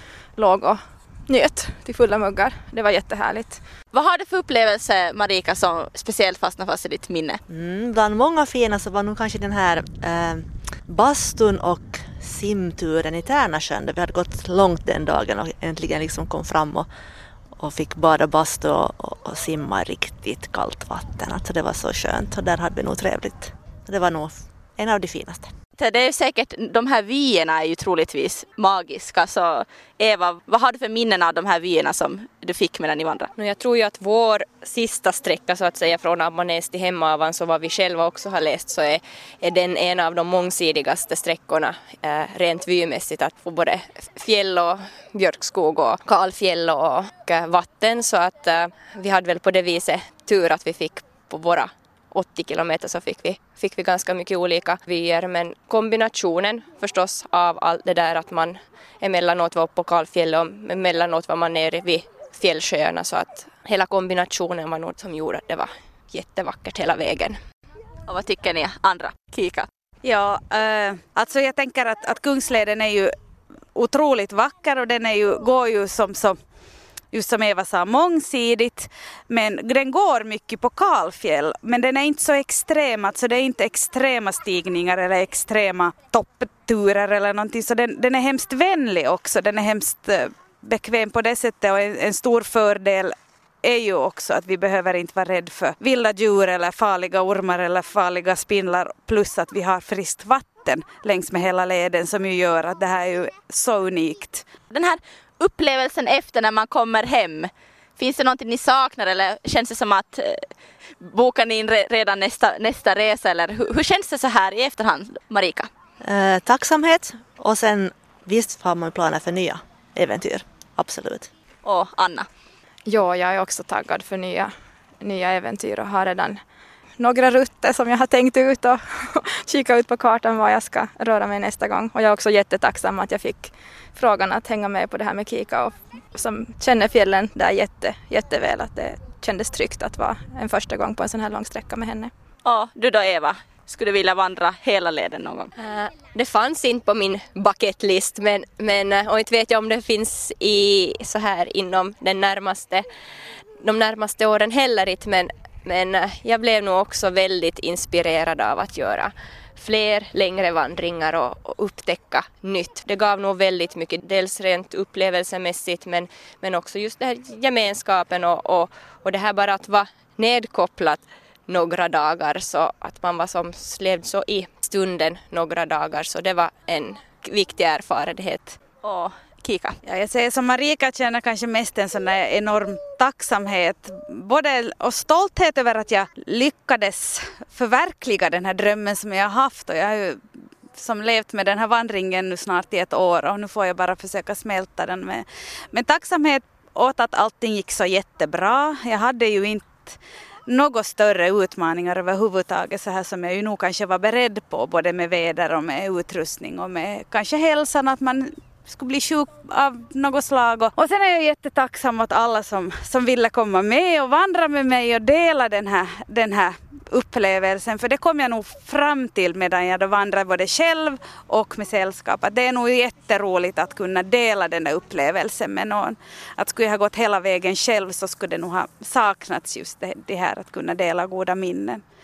låg och njöt till fulla muggar. Det var jättehärligt. Vad har du för upplevelse Marika som speciellt fastnar fast i ditt minne? Mm, bland många fina så var nog kanske den här eh, bastun och simturen i Tärnasjön där vi hade gått långt den dagen och äntligen liksom kom fram och, och fick bada bastu och, och, och simma i riktigt kallt vatten. Alltså det var så skönt och där hade vi nog trevligt. Det var nog en av de finaste. Det är säkert, de här vyerna är ju troligtvis magiska. Så Eva, vad har du för minnen av de här vyerna som du fick medan ni vandrade? Jag tror ju att vår sista sträcka så att säga från Ammarnäs till Hemavan, så vad vi själva också har läst, så är, är den en av de mångsidigaste sträckorna eh, rent vymässigt. Att få både fjäll och björkskog och kalfjäll och och eh, vatten. Så att eh, vi hade väl på det viset tur att vi fick på våra 80 kilometer så fick vi, fick vi ganska mycket olika vyer men kombinationen förstås av allt det där att man emellanåt var uppe på kalfjäll och emellanåt var man nere vid fjällsjöarna så att hela kombinationen var något som gjorde att det var jättevackert hela vägen. Och vad tycker ni andra? Kika? Ja, äh, alltså jag tänker att, att Kungsleden är ju otroligt vacker och den är ju, går ju som så just som Eva sa, mångsidigt. Men den går mycket på kalfjäll, men den är inte så extrem, alltså det är inte extrema stigningar eller extrema toppturer eller någonting, så den, den är hemskt vänlig också, den är hemskt eh, bekväm på det sättet och en, en stor fördel är ju också att vi behöver inte vara rädda för vilda djur eller farliga ormar eller farliga spindlar plus att vi har friskt vatten längs med hela leden som ju gör att det här är ju så unikt. Den här upplevelsen efter när man kommer hem? Finns det någonting ni saknar eller känns det som att eh, bokar ni in redan nästa, nästa resa eller hur, hur känns det så här i efterhand Marika? Eh, tacksamhet och sen visst har man planer för nya äventyr, absolut. Och Anna? Ja, jag är också taggad för nya, nya äventyr och har redan några rutter som jag har tänkt ut och kika ut på kartan var jag ska röra mig nästa gång. Och jag är också jättetacksam att jag fick frågan att hänga med på det här med Kika och som känner fjällen där jätte, jätteväl att det kändes tryggt att vara en första gång på en sån här lång sträcka med henne. Ja, du då Eva? Skulle du vilja vandra hela leden någon gång? Uh, det fanns inte på min bucketlist men, men uh, och inte vet jag om det finns i så här inom den närmaste, de närmaste åren heller inte men men eh, jag blev nog också väldigt inspirerad av att göra fler längre vandringar och, och, upptäcka nytt. Det gav nog väldigt mycket, dels rent upplevelsemässigt men, men också just den här gemenskapen och, och, och det här bara att vara nedkopplat några dagar så att man var som levde så i stunden några dagar så det var en viktig erfarenhet. Och Kika? Ja, jag säger som Marika känner kanske mest en sån där enorm tacksamhet både och stolthet över att jag lyckades förverkliga den här drömmen som jag har haft och jag har ju som levt med den här vandringen nu snart i ett år och nu får jag bara försöka smälta den med. Men tacksamhet åt att allting gick så jättebra. Jag hade ju inte något större utmaningar överhuvudtaget så här som jag ju nog kanske var beredd på både med väder och med utrustning och med kanske hälsan att man skulle bli sjuk av något slag. Och, sen är jag jättetacksam mot alla som, som ville komma med och vandra med mig och dela den här, den här upplevelsen. För det kom jag nog fram till medan jag då vandrade både själv och med sällskap. Att det är nog jätteroligt att kunna dela den där upplevelsen med någon. Att skulle jag ha gått hela vägen själv så skulle det nog ha saknats just det, det här att kunna dela goda minnen.